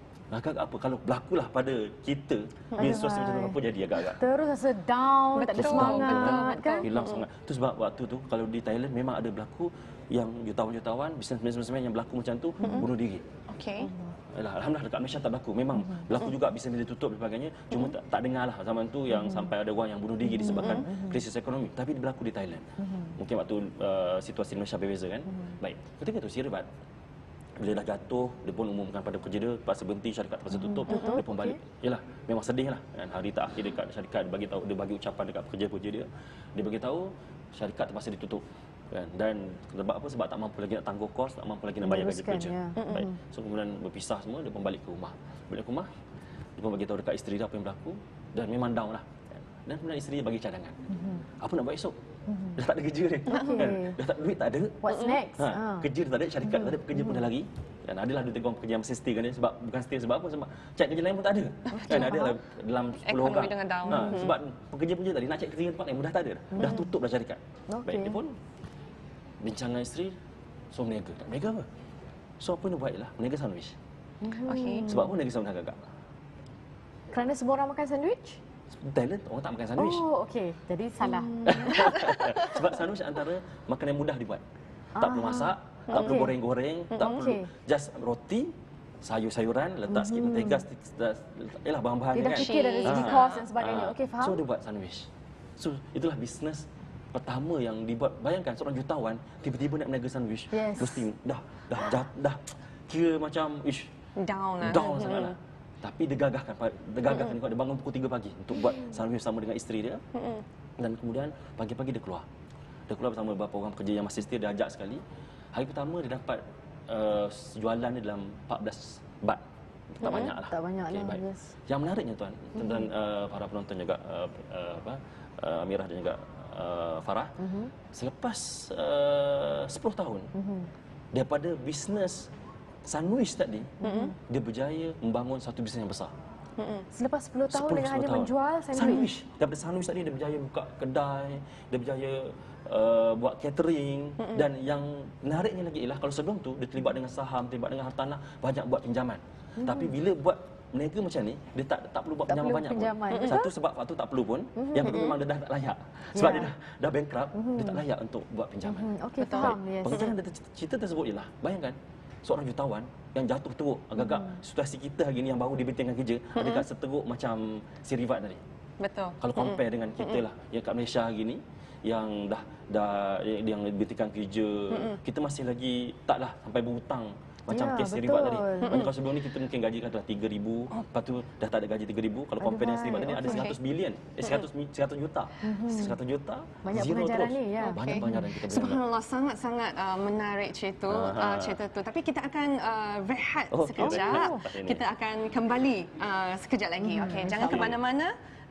Agak apa kalau berlakulah pada kita bila situasi macam tu apa jadi agak-agak terus rasa down, tak ada Betul, semangat betul, kan? hilang semangat. Tu sebab waktu tu kalau di Thailand memang ada berlaku yang jutawan-jutawan bisnes-bisnesmen yang berlaku macam tu bunuh diri. Okey. Yalah, Alhamdulillah dekat Malaysia tak berlaku. Memang Mhm. berlaku juga bisnes bila tutup dan sebagainya. Cuma tak, tak dengar lah zaman tu yang Mhm. sampai ada orang yang bunuh diri disebabkan krisis ekonomi. Tapi dia berlaku di Thailand. Mhm. Mungkin waktu uh, situasi Malaysia berbeza kan. Baik. Ketika tu Siribat bila dah jatuh, dia pun umumkan pada pekerja dia, terpaksa berhenti, syarikat terpaksa tutup, dia pun balik. Yalah, memang sedih lah. Kan? Hari tak akhir dekat syarikat, dia bagi tahu, dia bagi ucapan dekat pekerja-pekerja dia. Dia bagi tahu syarikat terpaksa ditutup. Kan? Dan sebab apa? Sebab tak mampu lagi nak tangguh kos, tak mampu lagi nak bayar gaji pekerja. ya. Baik. So kemudian berpisah semua, dia pun balik ke rumah. Balik ke rumah, dia pun bagi tahu dekat isteri dia apa yang berlaku dan memang down lah. Dan kemudian isteri dia bagi cadangan. Apa nak buat esok? Dah tak ada kerja ni. Kan? Dah tak duit tak ada. What's next? Ha, Ah. kerja tak ada, syarikat tak ada, pekerja pun dah lari. Dan adalah dua tiga orang pekerja yang mesti stay kan dia sebab bukan stay sebab apa sebab cari kerja lain pun tak ada. Kan ada lah dalam 10 Ekonomi orang. dengan down. Ha, sebab pekerja-pekerja tadi nak cari kerja tempat lain pun dah tak ada. Dah tutup dah syarikat. Okey. Baik dia pun bincang dengan isteri so meniaga. Tak meniaga apa? So apa dia buat ialah meniaga sandwich. Okey. Sebab apa meniaga sandwich agak-agak? Kerana semua orang makan sandwich? Thailand orang tak makan sandwich. Oh, okey. Jadi salah. Sebab sandwich antara makanan yang mudah dibuat. Tak perlu masak, tak perlu goreng-goreng, tak perlu just roti, sayur-sayuran, letak sikit mentega, sikit, yalah bahan-bahan Dia dah kan. fikir dari segi Ah. kos dan sebagainya. Ah. Okey, faham? So dia buat sandwich. So itulah bisnes pertama yang dibuat. Bayangkan seorang jutawan tiba-tiba nak meniaga sandwich. Yes. Mesti dah dah dah, dah kira macam ish Down lah. down sangat lah. Tapi dia gagahkan, dia gagahkan mm dia bangun pukul 3 pagi untuk buat sandwich bersama dengan isteri dia. Dan kemudian pagi-pagi dia keluar. Dia keluar bersama beberapa orang pekerja yang masih setia, dia ajak sekali. Hari pertama dia dapat uh, jualan dia dalam 14 bat. Tak banyak lah. Tak banyak Okey, lah, baik. yes. Yang menariknya tuan, tentang uh, para penonton juga uh, uh, apa uh, Amirah dan juga uh, Farah. Selepas uh, 10 tahun daripada bisnes sandwich tadi, dia berjaya membangun satu bisnes yang besar. Selepas 10 tahun 10 dengan hanya tahun. menjual sandwich. sandwich. Daripada sandwich tadi dia berjaya buka kedai, dia berjaya uh, buat catering dan yang menariknya lagi ialah kalau sebelum tu dia terlibat dengan saham, terlibat dengan hartanah, banyak buat pinjaman. Tapi bila buat meniaga macam ni, dia tak tak perlu buat Tak pinjaman banyak pinjaman, pun. Satu sebab waktu tak perlu pun, yang kedua memang dia dah tak layak. Sebab Ya. dia dah dah bankrupt, dia tak layak untuk buat pinjaman. Hmm, okey, faham. Yes. Pengajaran cerita tersebut ialah bayangkan seorang jutawan yang jatuh teruk agak-agak Hmm. situasi kita hari ni yang baru dibentingkan kerja adakah seteruk macam si Rivat tadi. Betul. Kalau compare dengan kita lah yang kat Malaysia hari ni yang dah dah yang dibentingkan kerja kita masih lagi taklah sampai berhutang macam Ya, kes si Rivat tadi. Macam kalau sebelum ni kita mungkin gaji katalah 3000, lepas tu dah tak ada gaji 3000. Kalau compare dengan si Rivat tadi ada Aduhai, 100 bilion, eh 100 mi- 100 juta. 100 juta. Banyak zero pengajaran terus. ni, ya. Banyak Okey. pengajaran kita boleh ambil. Subhanallah sangat-sangat uh, menarik cerita uh, cerita tu. Tapi kita akan uh, rehat Oh, sekejap. rehat lepas ini. Kita akan kembali uh, sekejap lagi. Okey, jangan ke mana-mana.